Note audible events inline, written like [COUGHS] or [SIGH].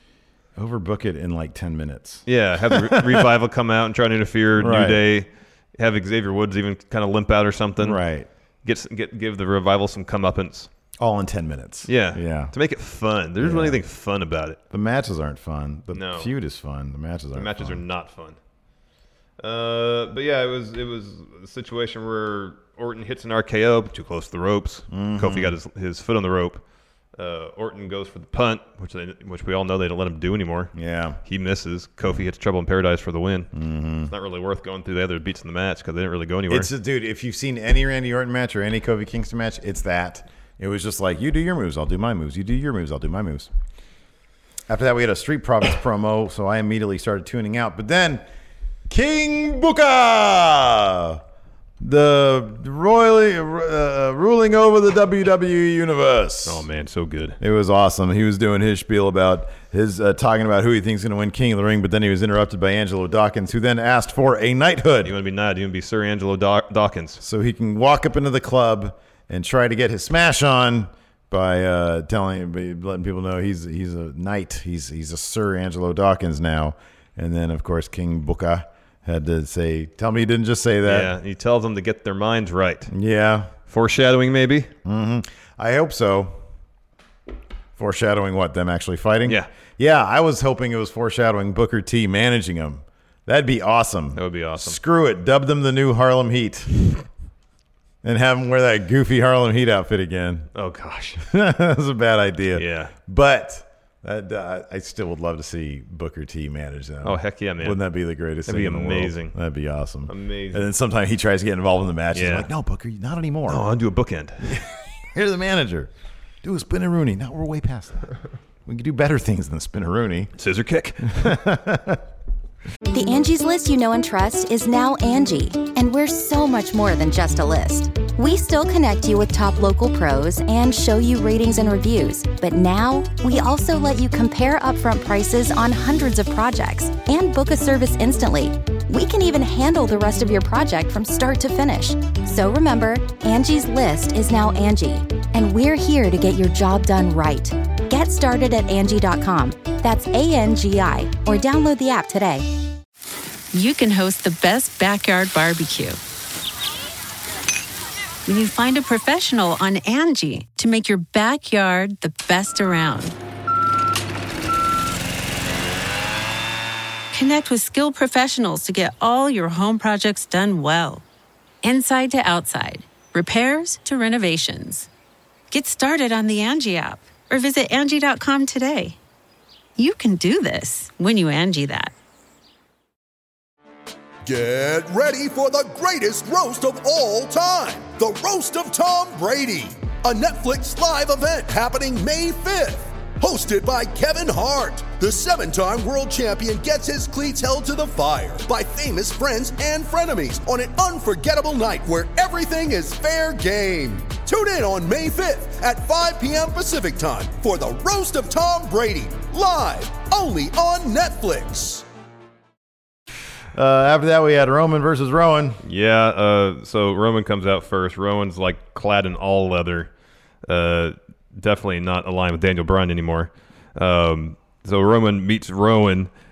Overbook it in like ten minutes. Yeah, have the [LAUGHS] re- revival come out and try to interfere. Right. New Day, have Xavier Woods even kind of limp out or something. Right. Get, s- get give the revival some comeuppance. All in ten minutes. Yeah, Yeah. To make it fun, there's Yeah. really anything fun about it. The matches aren't fun. The No. feud is fun. The matches The aren't. matches fun. are not fun. Uh, but yeah, it was it was a situation where Orton hits an RKO too close to the ropes. Mhm. Kofi got his, his foot on the rope. Uh, Orton goes for the punt, which they which we all know they don't let him do anymore. Yeah, Mm-hmm. he misses. Kofi hits Trouble in Paradise for the win. It's not really worth going through the other beats in the match because they didn't really go anywhere. It's a, dude. If you've seen any Randy Orton match or any Kofi Kingston match, it's that. It was just like you do your moves, I'll do my moves. You do your moves, I'll do my moves. After that, we had a Street Profits [COUGHS] promo, so I immediately started tuning out. But then, King Booker, the royally uh, ruling over the WWE universe. oh man, so good. It was awesome. He was doing his spiel about his uh, talking about who he thinks is going to win King of the Ring, but then he was interrupted by Angelo Dawkins, who then asked for a knighthood. You want to be not? You want to be Sir Angelo Daw- Dawkins? So he can walk up into the club and try to get his smash on by uh, telling, by letting people know he's he's a knight. He's he's a Sir Angelo Dawkins now. And then of course King Booker had to say, "Tell me you didn't just say that." Yeah, he tells them to get their minds right. Yeah. Foreshadowing, maybe? hmm I hope so. Foreshadowing what? Them actually fighting? Yeah. Yeah, I was hoping it was foreshadowing Booker T managing them. That'd be awesome. That would be awesome. Screw it. Dub them the new Harlem [LAUGHS] Heat. and have them wear that goofy Harlem Heat outfit again. Oh gosh. [LAUGHS] [LAUGHS] that was a bad idea. Yeah. But that, uh, I still would love to see Booker T manage them. Oh, heck yeah, man. Wouldn't that be the greatest That'd thing be in the world? amazing. That'd be awesome. Amazing. And then sometimes he tries to get involved in the matches. Yeah. I'm like, no, Booker, not anymore. [LAUGHS] Oh, I'll do a [LAUGHS] bookend. Here's the manager. Do a spin Rooney. Now we're way past [LAUGHS] that. We can do better things than spin Rooney. Scissor kick. The Angie's List you know and trust is now Angie, and we're so much more than just a list. We still connect you with top local pros and show you ratings and reviews, but now we also let you compare upfront prices on hundreds of projects and book a service instantly. We can even handle the rest of your project from start to finish. So remember, Angie's List is now Angie, and we're here to get your job done right. Get started at Angie.com. That's A N G I, or download the app today. you can host the best backyard barbecue. When you find a professional on Angie to make your backyard the best around. Connect with skilled professionals to get all your home projects done well. Inside to outside, repairs to renovations. Get started on the Angie app or visit Angie.com today. You can do this when you Angie that. Get ready for the greatest roast of all time the Roast of Tom Brady, a Netflix live event happening May 5th. Hosted by Kevin Hart, the seven time world champion gets his cleats held to the fire by famous friends and frenemies on an unforgettable night where everything is fair game. Tune in on May 5th at 5 p.m. Pacific time for the Roast of Tom Brady, live only on Netflix. Uh, after that, we had Roman versus Rowan. [LAUGHS] Yeah, uh, so Roman comes out first. Rowan's like clad in all leather. Uh, definitely not aligned with Daniel Bryan anymore. Um, so Roman meets Rowan